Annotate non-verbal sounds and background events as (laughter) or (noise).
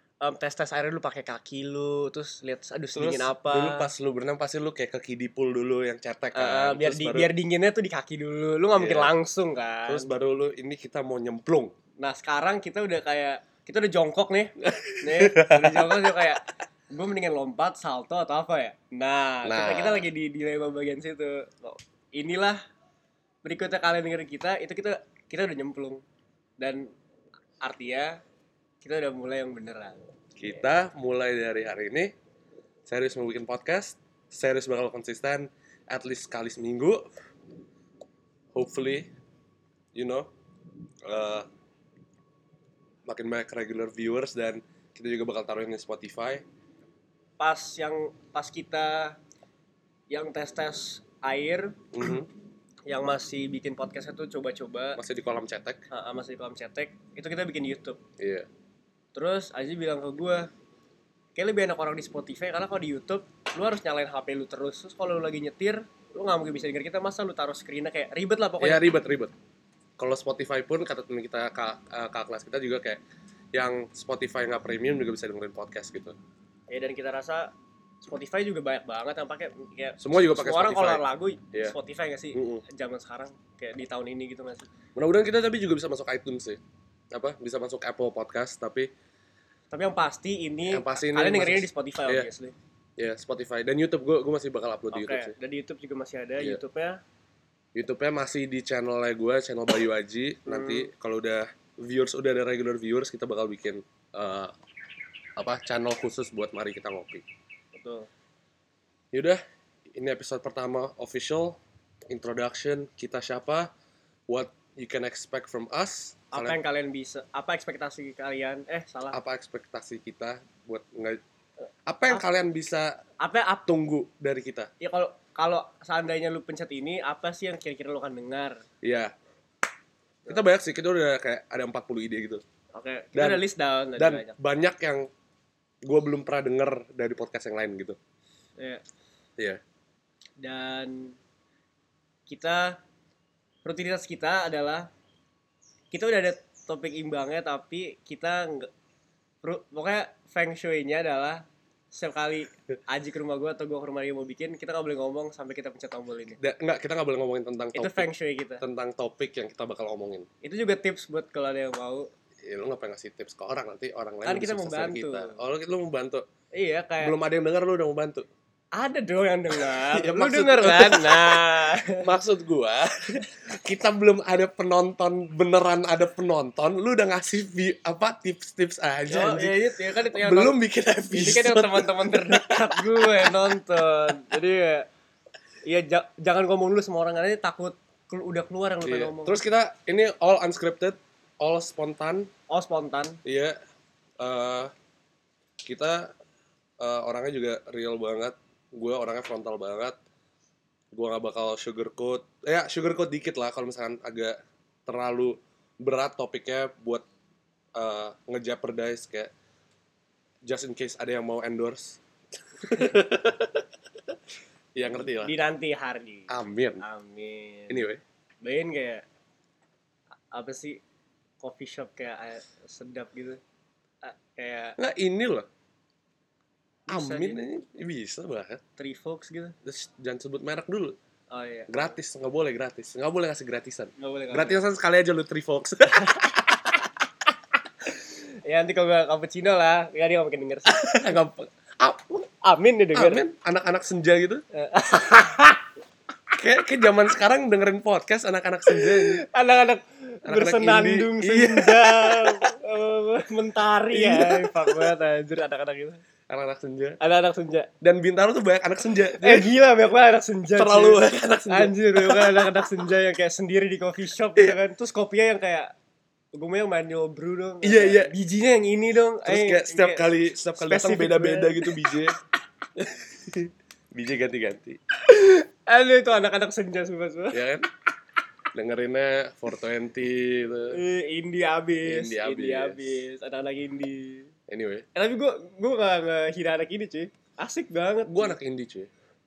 em, tes-tes airnya lu pakai kaki lu, terus lihat aduh Terus sedingin apa. dulu pas lu berenang pasti lu kayak ke kiddie pool dulu yang cetek Eh, eh, kan. biar terus di- baru, biar dinginnya tuh di kaki dulu. Lu nggak mungkin Iya. langsung kan. terus baru lu ini kita mau nyemplung. nah, sekarang kita udah kayak kita udah jongkok nih. nih, udah jongkok tuh kayak gue mendingan lompat, salto atau apa ya? Nah, Nah. kita kita lagi di dilema bagian situ. Loh, Inilah berikutnya kalian dengerin kita, itu kita kita udah nyemplung. Dan artinya kita udah mulai yang beneran. Kita mulai dari hari ini serius mau bikin podcast, serius bakal konsisten at least sekali seminggu. Hopefully, you know, uh, makin banyak regular viewers dan kita juga bakal taruhin di Spotify. Pas yang pas kita yang tes-tes air Mhm. yang masih bikin podcast itu coba-coba Masih di kolom cetek. ah, ah, masih di kolom cetek itu kita bikin YouTube Iya. terus Aji bilang ke gue kayak lebih enak orang di Spotify karena kalau di YouTube lu harus nyalain HP lu terus terus kalau lu lagi nyetir lu nggak mungkin bisa denger kita masa lu taruh screennya kayak ribet lah Ya pokoknya ribet ribet. Kalau Spotify pun kata teman kita kak kakak kelas kita juga kayak yang Spotify nggak premium juga bisa dengerin podcast gitu. ya dan kita rasa Spotify juga banyak banget yang pakai kayak Semua juga pakai semua orang kalau Spotify. lagu Iya. Spotify nggak sih Mhm. zaman sekarang kayak di tahun ini gitu nggak sih Mudah-mudahan kita tapi juga bisa masuk iTunes sih. Apa? Bisa masuk Apple Podcast tapi Tapi yang pasti ini, Yang pasti ini kalian dengerinnya masuk- di Spotify Iya. obviously. ya Spotify dan YouTube gue gue masih bakal upload Oke, di YouTube sih. dan di YouTube juga masih ada Iya. YouTube-nya. YouTube-nya masih di channelnya gue, channel Bayu Aji. Nanti Hmm. kalau udah viewers udah ada regular viewers kita bakal bikin eh, apa channel khusus buat mari kita ngopi. Betul. Yaudah, ini episode pertama official introduction kita siapa, what you can expect from us, Apa Kalian- yang kalian bisa apa ekspektasi kalian? Eh, salah. apa ekspektasi kita buat nge- apa yang kalian bisa Apa ap- tunggu dari kita? ya kalau kalau seandainya lu pencet ini, apa sih yang kira-kira lu akan dengar? Iya. Kita banyak sih, kita udah kayak ada 40 ide gitu. Oke, kita Dan- udah list down tadi Dan banyak. banyak yang gue belum pernah denger dari podcast yang lain gitu. Iya. Iya. Dan kita rutinitas kita adalah kita udah ada topik imbangnya tapi kita nggak ru- pokoknya feng shui-nya adalah setiap kali Aji ke rumah gua atau gua ke rumah dia mau bikin kita nggak boleh ngomong sampai kita pencet tombol ini Da- nggak kita nggak boleh ngomongin tentang itu topik feng shui kita tentang topik yang kita bakal omongin itu juga tips buat kalau ada yang mau ya, lu ngapain ngasih tips ke orang nanti orang lain Kan lebih kita sukses dari membantu. kita. oh lu, lu membantu iya kayak belum ada yang dengar lu udah membantu ada dong yang dengar (laughs) Iya, lu maksud- denger kan nah maksud gua (laughs) kita belum ada penonton beneran ada penonton lu udah ngasih vi- apa tips-tips aja Oh, Iya, anjing. ya, itu ya kan itu yang belum bikin Ini kan yang episode teman-teman terdekat gue nonton. Jadi ya, ya ja- jangan ngomong dulu sama orang karena ini takut kelu- udah keluar yang lu pengen Iya. ngomong. terus kita ini all unscripted all spontan oh spontan. iya Eh, kita eh, orangnya juga real banget gue orangnya frontal banget gue nggak bakal sugarcoat ya sugarcoat dikit lah kalau misalkan agak terlalu berat topiknya buat eh, ngejeopardize kayak just in case ada yang mau endorse (laughs) ya ngerti lah Di nanti hari. amin Amin. Ini anyway Bayin kayak apa sih coffee shop kayak eh, sedap gitu. Ah, kayak nggak Nah, ini loh Bisa amin jadi. ini bisa banget Three Fox gitu. Terus jangan sebut merek dulu Oh iya. gratis nggak boleh gratis nggak boleh ngasih gratisan Nggak boleh nggak gratisan sekali aja lu (laughs) trivox boleh. Ya nanti kalau gue cappuccino lah, ya dia nggak mungkin denger sih. gampang Ah, Amin dia denger. amin anak-anak senja gitu Eh. (laughs) kayak kayak zaman sekarang dengerin podcast anak-anak senja ini. anak-anak Anak-anak Iya. bersenandung indie. senja eh, (laughs) mentari Iya, ya fuck banget anjir anak-anak itu anak-anak senja anak-anak senja dan bintaro tuh banyak anak senja eh gila banyak banget anak senja cuy. terlalu banyak anak senja Iya. anjir banyak banget anak-anak senja yang kayak sendiri di coffee shop gitu kan terus kopinya yang kayak gue mau yang manual brew dong Iya, iya. bijinya yang ini dong terus eh, kayak setiap kayak- kali setiap kali datang spesifik beda-beda banget. gitu (laughs) (laughs) biji biji ganti-ganti aduh itu anak-anak senja semua semua ya kan dengerinnya 420 gitu Eh, indie abis Indie abis. indie abis anak-anak indie anyway eh, tapi gue gue gak ngehina anak ini cuy asik banget gue cuy. anak indie cuy